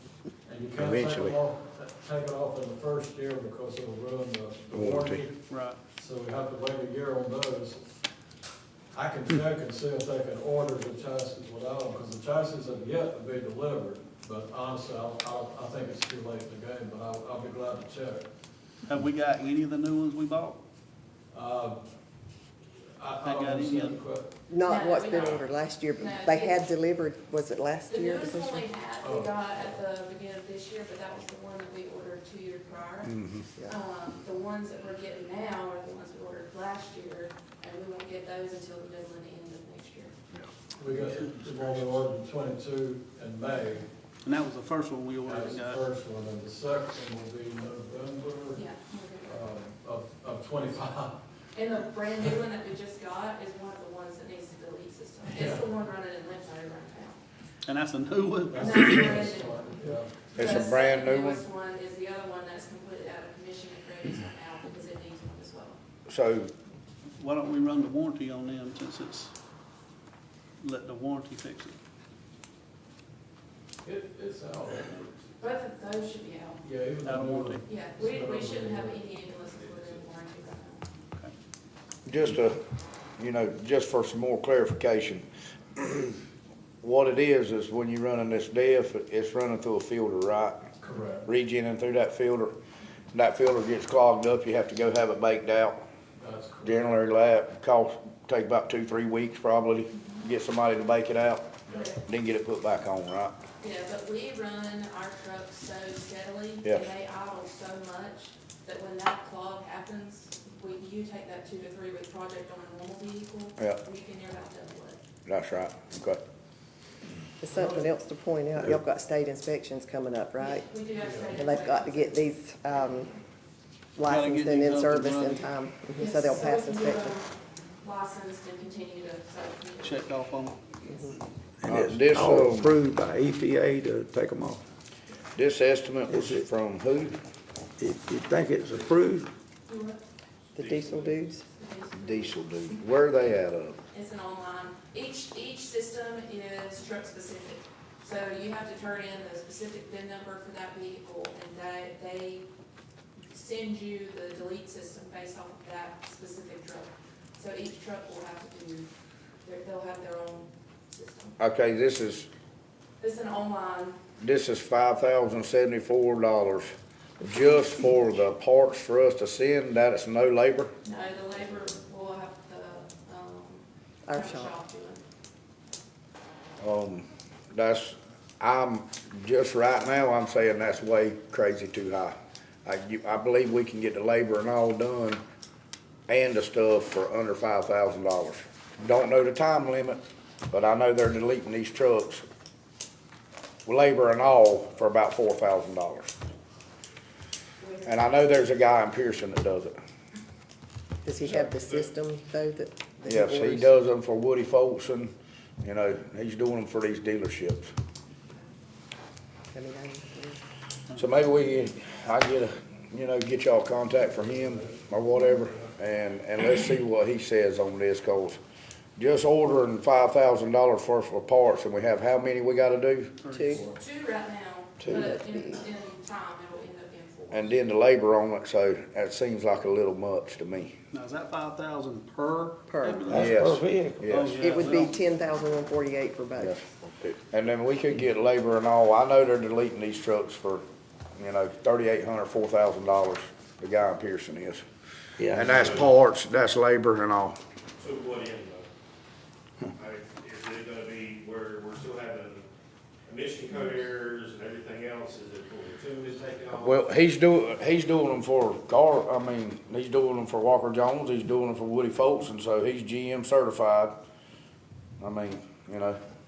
You can't take Eventually. it off, take it off in the first year because it'll ruin the- the The warranty. warranty. Right. So we have to wait a year on those. I can check and see if they can order the chassis without them, because the chassis have yet to be delivered. But honestly, I, I, I think it's too late in the game, but I'll, I'll be glad to check. Have we got any of the new ones we bought? Uh, I, I They don't got any understand the que- Not No, what's we been don't. ordered last year, No, but they had it's- delivered, was it last The year? or newest this one we year? had, we got at the beginning of this year, but that was the one that we ordered two years prior. Mm-hmm. Yeah. Um, the ones that we're getting now are the ones we ordered last year, and we won't get those until the middle and end of next year. We got the one we ordered in twenty-two in May, And that was the first one we that ordered was and the got. first one, and the second one will be November, Yeah. we're um, of, of twenty-five. good. And the brand new one that we just got is one of the ones that needs to be leak system. It's the one running in Lynchburg right now. And that's a new one? That's That's the the first original. one, yeah. It's a The brand second new one? newest one is the other one that's completely out of commission and Grady's one out because it needs one as well. So, Why don't we run the warranty on them since it's, let the warranty fix it? It, it's out. Both of those should be out. Yeah, even Out of though warranty. Yeah, we, we shouldn't have any ambulance included in warranty right now. just a, you know, just for some more clarification, what it is, is when you're running this diff, it's running through a filter, right? Correct. Regenerating through that filter, and that filter gets clogged up, you have to go have it baked out. That's correct. Generally, that cost, take about two, three weeks probably, get somebody to bake it out, then get it put back on, right? Yeah, but we run our trucks so steadily, and Yeah. they idle so much, that when that clog happens, we, you take that two to three week project on a normal vehicle. Yeah. You can near about double it. That's right, okay. There's something else to point out, y'all got state inspections coming up, right? We do have state. And they've got to get these, um, Gotta get licensed and these in up service and in time, Mhm, so they'll pass inspection. License to continue to, so. Checked off on it? And it's This, all um, approved by EPA to take them off. This estimate was Is it- from who? If you think it's approved, The diesel dudes, Diesel dude. Where are they at uh? of? It's an online, each, each system is truck specific. So you have to turn in the specific VIN number for that vehicle and they, they send you the delete system based off of that specific truck. So each truck will have to do, their- they'll have their own system. Okay, this is, It's an online, this is five thousand seventy-four dollars just for the parts for us to send, that is no labor? no, the labor will have the, um, our truck shop. shop do it. Um, that's, I'm, just right now, I'm saying that's way crazy too high. I, you, I believe we can get the labor and all done and the stuff for under five thousand dollars. Don't know the time limit, but I know they're deleting these trucks, labor and all, for about four thousand dollars. And I know there's a guy in Pearson that does it. Does he have the system though that? that Yes, he orders? does them for Woody Folks and, you know, he's doing them for these dealerships. I mean, I- So maybe we, I get a, you know, get y'all contact from him or whatever, and, and let's see what he says on this, cause just ordering five thousand dollars worth of parts, and we have how many we gotta do? Two, Two right now, Two. but in, in time, it'll end up in four. And then the labor on it, so that seems like a little much to me. Now, is that five thousand per? Per. ambulance? that's per Yes. vehicle. Yes, Oh, yeah, it would we be don't- ten thousand one forty-eight for yes. both. And then we could get labor and all, I know they're deleting these trucks for, you know, thirty-eight hundred, four thousand dollars, the guy in Pearson is. And Yeah, that's parts, that's labor and all. So what end though? I mean, Is it gonna be where we're still having emission code errors and everything else, is it for the tune is taken off? Well, he's doing, he's doing them for Gar, I mean, he's doing them for Walker Jones, he's doing them for Woody Folks, and so he's GM certified. I mean, you know,